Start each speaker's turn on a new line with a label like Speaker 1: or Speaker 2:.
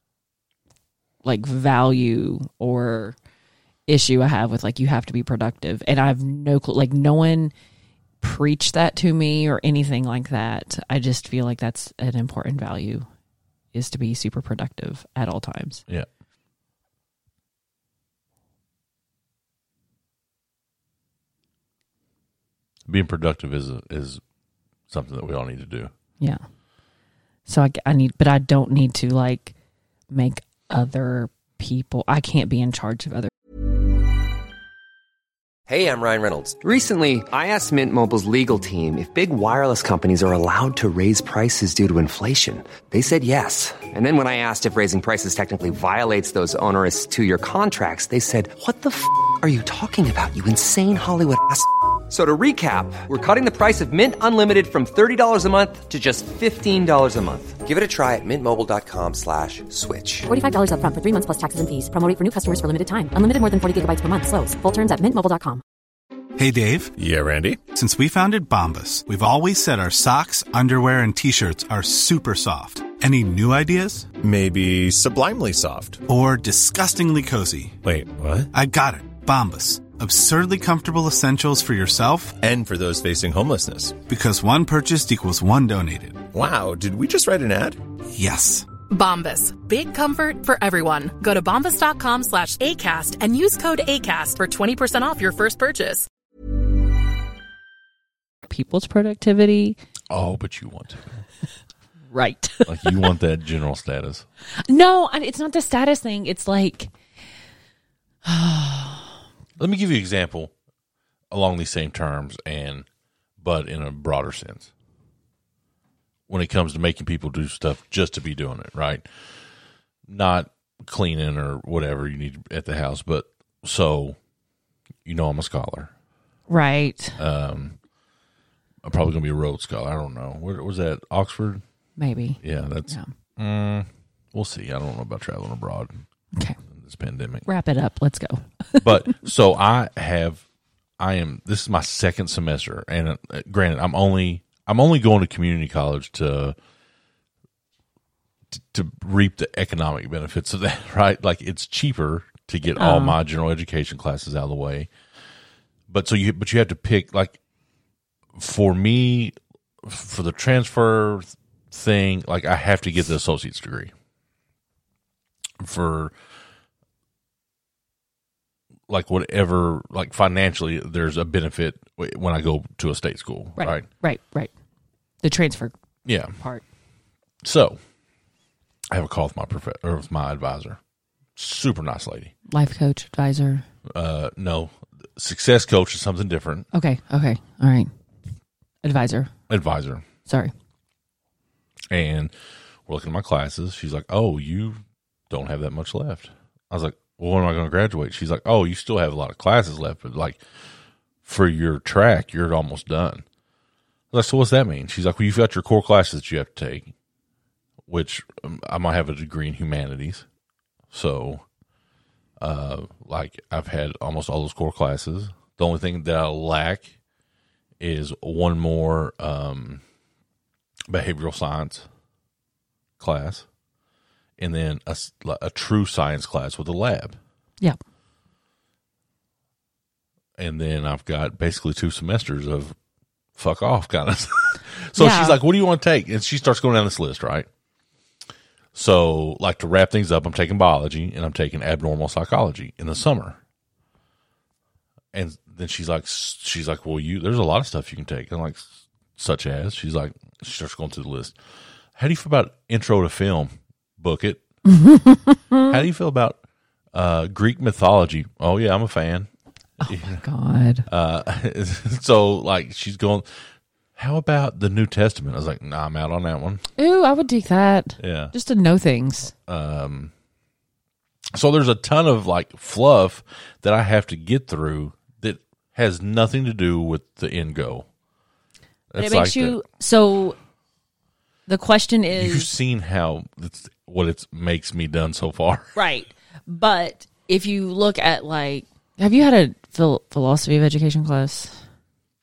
Speaker 1: like value or issue I have with like you have to be productive and I have no clue like no one preached that to me or anything like that. I just feel like that's an important value is to be super productive at all times.
Speaker 2: Yeah. Being productive is is something that we all need to do.
Speaker 1: Yeah. So I, I need, but I don't need to like make other people. I can't be in charge of other.
Speaker 3: Hey, I'm Ryan Reynolds. Recently, I asked Mint Mobile's legal team if big wireless companies are allowed to raise prices due to inflation. They said yes. And then when I asked if raising prices technically violates those onerous two year contracts, they said, What the f are you talking about, you insane Hollywood ass? f- So to recap, we're cutting the price of Mint Unlimited from $30 a month to just $15 a month. Give it a try at mintmobile.com slash switch.
Speaker 4: $45 up front for three months plus taxes and fees. Promo rate for new customers for limited time. Unlimited more than 40 gigabytes per month. Slows. Full terms at mintmobile.com.
Speaker 5: Hey, Dave.
Speaker 6: Yeah, Randy.
Speaker 5: Since we founded Bombus, we've always said our socks, underwear, and t shirts are super soft. Any new ideas?
Speaker 6: Maybe sublimely soft.
Speaker 5: Or disgustingly cozy?
Speaker 6: Wait, what?
Speaker 5: I got it. Bombus. Absurdly comfortable essentials for yourself
Speaker 6: And for those facing homelessness.
Speaker 5: because one purchased equals one donated.
Speaker 6: Wow, did we just write an ad?
Speaker 5: Yes.
Speaker 7: Bombas. Big comfort for everyone. Go to bombas.com slash ACAST and use code ACAST for 20% off your first purchase.
Speaker 1: People's productivity,
Speaker 2: Oh, but you want to.
Speaker 1: Right.
Speaker 2: Like you want that general status.
Speaker 1: no, and it's not the status thing. It's like
Speaker 2: Let me give you an example along these same terms and but in a broader sense. When it comes to making people do stuff just to be doing it, right? Not cleaning or whatever you need at the house, but so you know I'm a scholar.
Speaker 1: right,
Speaker 2: Uh, I'm probably going to be a Rhodes scholar. I don't know. Where was that? Oxford?
Speaker 1: maybe.
Speaker 2: Yeah, that's
Speaker 1: Yeah.
Speaker 2: Mm, we'll see. I don't know about traveling abroad
Speaker 1: Okay.
Speaker 2: in this pandemic.
Speaker 1: Wrap it up. Let's go.
Speaker 2: but so I have, I am. This is my second semester, and uh, granted, I'm only I'm only going to community college to, to to reap the economic benefits of that. Right, like it's cheaper to get all my general education classes out of the way. But so you but you have to pick like for me for the transfer thing like I have to get the associate's degree for like whatever like financially there's a benefit w- when i go to a state school right,
Speaker 1: Right. Right. Right. The transfer
Speaker 2: yeah
Speaker 1: part.
Speaker 2: so i have a call with my prof- or with my advisor super nice lady
Speaker 1: Life coach, advisor.
Speaker 2: uh no success coach is something different
Speaker 1: Okay. Okay. All right. Advisor.
Speaker 2: advisor
Speaker 1: Sorry.
Speaker 2: and we're looking at my classes she's like oh you don't have that much left i was like well when am i going to graduate she's like oh you still have a lot of classes left but like for your track you're almost done I was like so what's that mean she's like well you've got your core classes that you have to take which um, I might have a degree in humanities. So, uh, like I've had almost all those core classes. The only thing that I lack is one more um, behavioral science class, and then a, s- li- a true science class with a lab.
Speaker 1: Yeah.
Speaker 2: And then I've got basically two semesters of fuck off kind of. so
Speaker 1: Yeah.
Speaker 2: she's like, "What do you want to take?" And she starts going down this list, right? So, like to wrap things up, I'm taking biology and I'm taking abnormal psychology in the summer. And then she's like, she's like, well, you, there's a lot of stuff you can take. And I'm like, such as, she's like, she starts going through the list. How do you feel about intro to film? Book it. How do you feel about uh, Greek mythology? Oh yeah, I'm a fan.
Speaker 1: God.
Speaker 2: Uh, so like, she's going. How about the New Testament? I was like, nah, I'm out on that one.
Speaker 1: Ooh, I would take that.
Speaker 2: Yeah.
Speaker 1: Just to know things.
Speaker 2: So there's a ton of like fluff that I have to get through that has nothing to do with the end goal.
Speaker 1: And it
Speaker 2: It's
Speaker 1: makes
Speaker 2: like
Speaker 1: you so. The question
Speaker 2: the- you've
Speaker 1: is
Speaker 2: seen how it's, what it makes me done so far.
Speaker 1: right, but if you look at like, have you had a phil- philosophy of education class?